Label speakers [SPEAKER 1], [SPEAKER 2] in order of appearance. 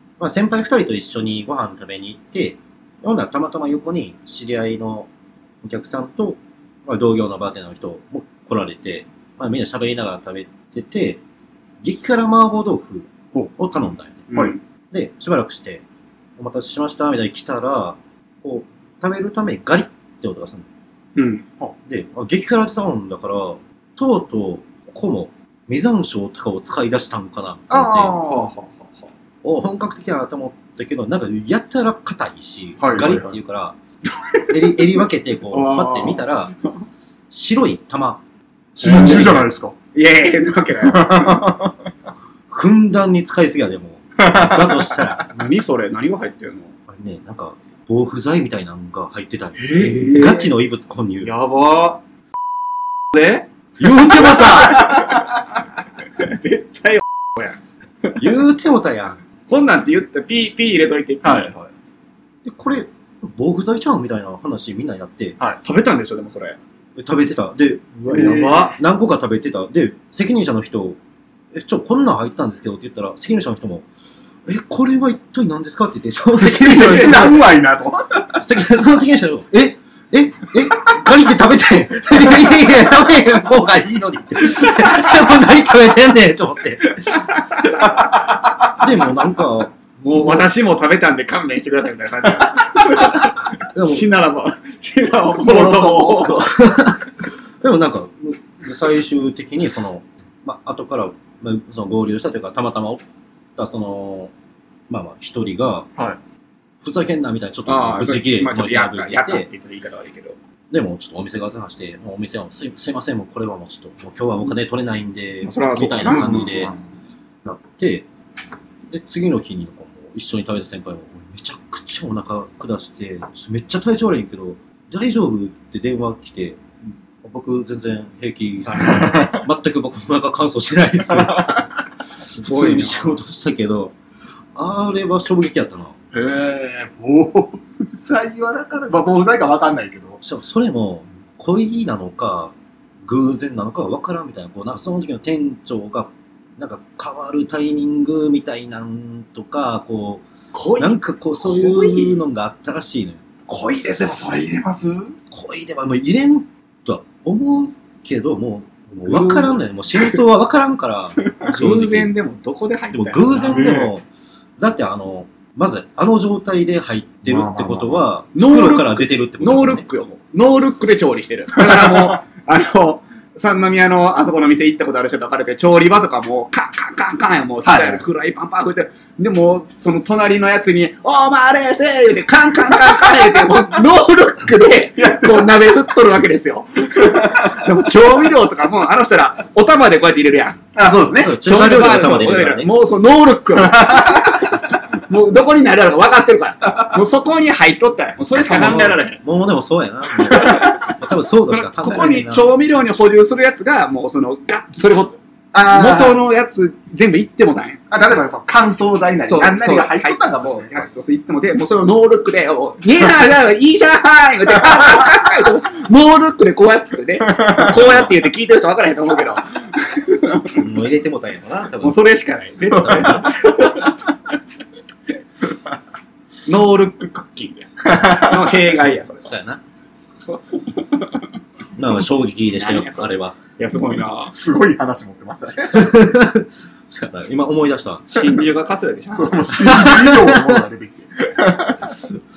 [SPEAKER 1] まあ、先輩二人と一緒にご飯食べに行って、ほんならたまたま横に知り合いのお客さんと、まあ、同業のバーテンダーの人も来られて、まあ、みんな喋りながら食べてて、激辛麻婆豆腐を頼んだよね。
[SPEAKER 2] はい
[SPEAKER 3] うん
[SPEAKER 1] で、しばらくして、お待たせしました、みたいに来たら、こう、食べるためにガリって音がする
[SPEAKER 3] うん。
[SPEAKER 1] の。で、あ激辛って頼んだから、とうとう、ここも、実山椒とかを使い出したんかなと思って。
[SPEAKER 3] はあはあ
[SPEAKER 2] あ
[SPEAKER 3] はあは
[SPEAKER 1] お本格的だなと思ったけど、なんかやたら硬いし、
[SPEAKER 2] はいはいはい
[SPEAKER 1] ガリって言うから、襟襟分けてこう、
[SPEAKER 3] あー
[SPEAKER 1] パッて見たら、白い玉、
[SPEAKER 2] 真珠じゃないですか。
[SPEAKER 3] あ。いやいや、なわけない。
[SPEAKER 1] ふんだんに使いすぎやで、もう。 だとしたら、
[SPEAKER 3] 何それ何が入ってるの
[SPEAKER 1] あれね、なんか、防腐剤みたいなのが入ってたん
[SPEAKER 2] えー
[SPEAKER 1] ガチの異物混入。
[SPEAKER 3] やばー。で
[SPEAKER 1] 言うてもた
[SPEAKER 3] 絶対、
[SPEAKER 1] 言うてもたやん。
[SPEAKER 3] こんなんって言ったら、ピー、ピー入れといて。
[SPEAKER 2] はいはい。
[SPEAKER 1] で、これ、防腐剤ちゃうんみたいな話みんなになって、
[SPEAKER 3] 食べたんでしょ、でもそれ。
[SPEAKER 1] 食べてた。で、
[SPEAKER 2] えー
[SPEAKER 3] やば。
[SPEAKER 1] 何個か食べてた。で、責任者の人、え、ちょ、こんなん入ってたんですけどって言ったら、責任者の人も、え、これは一体何ですか って言って、その責任者の
[SPEAKER 2] 知
[SPEAKER 1] 人
[SPEAKER 2] ら
[SPEAKER 1] が
[SPEAKER 2] んわいなと。
[SPEAKER 1] 責任その責任者の人が、え、え、え、ガリって食べたい。いやいやいや、食べへん方がいいのにって。でも何食べてんねんと思って。でもなんか、
[SPEAKER 3] もう私も食べたんで勘弁してくださいみたいな感
[SPEAKER 1] でも
[SPEAKER 3] じ。死ならば、死ならば、もうとも。
[SPEAKER 1] でもなんか、最終的にその、まあ、後から、まあ、その合流したというか、たまたまおった、その、まあまあ、一人が、
[SPEAKER 2] はい
[SPEAKER 1] ふざけんなみたいな、ちょっと、
[SPEAKER 3] ああ、
[SPEAKER 1] ぶち切れ、
[SPEAKER 3] まあちょっとやった、やったっ
[SPEAKER 1] ぶち
[SPEAKER 3] て
[SPEAKER 1] 切れて
[SPEAKER 3] 言った言い方悪いけど。
[SPEAKER 1] でも、ちょっとお店側と話して、もうお店は、すいすいません、もうこれはもうちょっと、もう今日はお金取れないんで、
[SPEAKER 3] それはそう
[SPEAKER 1] み
[SPEAKER 3] か
[SPEAKER 1] たい
[SPEAKER 3] な
[SPEAKER 1] な感じで
[SPEAKER 2] うん
[SPEAKER 1] なって、で、次の日になんかもう一緒に食べた先輩も、めちゃくちゃお腹下して、めっちゃ体調悪いんやけど、大丈夫って電話来て、僕全然平気です。全く僕お腹乾燥してないです。普通に仕事したけど、あれは衝撃やったな。
[SPEAKER 2] へえ、防災はだから、まあ防災かわかんないけど。
[SPEAKER 1] しかもそれも、恋なのか、偶然なのかわからんみたいな、こう、なんかその時の店長が、なんか変わるタイミングみたいなんとか、こう、
[SPEAKER 2] 濃
[SPEAKER 1] なんかこう、そういうのがあったらしいのよ。
[SPEAKER 2] 濃いです。でもそれ入れます
[SPEAKER 1] 恋ではもう入れんとは思うけど、もう、もう分からんのよ。もう真相は分からん から。正直
[SPEAKER 3] 偶然でもどこで入っ
[SPEAKER 1] でも
[SPEAKER 3] たんやろ
[SPEAKER 1] 偶
[SPEAKER 3] な
[SPEAKER 1] 然でも、だってあの、まずあの状態で入ってるってことは、
[SPEAKER 3] まあまあまあまあ
[SPEAKER 1] 袋から出てるってことだ
[SPEAKER 3] ノー
[SPEAKER 1] よ
[SPEAKER 3] ル
[SPEAKER 1] ね
[SPEAKER 3] ッ。クよ、もう。ノールックで調理してる。だからも う、あの、三宮のあそこの店行ったことある人とかれて、調理場とかもう、カンカンカンカンや、もう、
[SPEAKER 2] はいはい
[SPEAKER 3] フライパンパン吹いて、でも、その隣のやつに、おまれせーって、カンカンカンカン言うて、もう、ノールックで、こう、鍋振っとるわけです よ。でも、調味料とかも、あの人ら、お玉でこうやって入れるやん。
[SPEAKER 2] あ、そうです
[SPEAKER 1] そう調味料で頭で入れるからね。
[SPEAKER 3] もうその能力 もうどこになるやろうか分かってるから。もうそこに入っとったよ。もうそれしか考えられへん。
[SPEAKER 1] もうでもそう やな。もう多分そうとしか
[SPEAKER 3] こ
[SPEAKER 1] 考え
[SPEAKER 3] こ
[SPEAKER 1] られへん
[SPEAKER 3] に
[SPEAKER 1] な。
[SPEAKER 3] 調味料に補充するやつが、もうその、ガッ、それほ、
[SPEAKER 2] あ
[SPEAKER 3] 元
[SPEAKER 2] の。
[SPEAKER 3] のやつ全部いってもない。
[SPEAKER 2] あ例えば、そう、乾燥剤なり、何々が入っとったんかもしれ
[SPEAKER 3] そ
[SPEAKER 2] ない。
[SPEAKER 3] うそうそう、言ってもで、もうそのノールックで、おいやだ、いいじゃないって、ノールックでこうやってね、こうやって言って聞いてる人分からへんと思うけど、
[SPEAKER 1] もう入れてもたんやろな、多
[SPEAKER 3] もう
[SPEAKER 1] 分。
[SPEAKER 3] それしかない。絶対。ノールッククッキングや。の弊害や、それは。
[SPEAKER 1] そうやな。まあ衝撃でしたよ
[SPEAKER 3] 何や、それ
[SPEAKER 1] あれは。
[SPEAKER 3] いや、すご いな
[SPEAKER 2] すごい話持ってましたね。
[SPEAKER 1] そうやな今思い出した。
[SPEAKER 3] 真珠がカスラでし
[SPEAKER 2] そ
[SPEAKER 3] ょ
[SPEAKER 2] う、もう信じ以上のものが出てきて。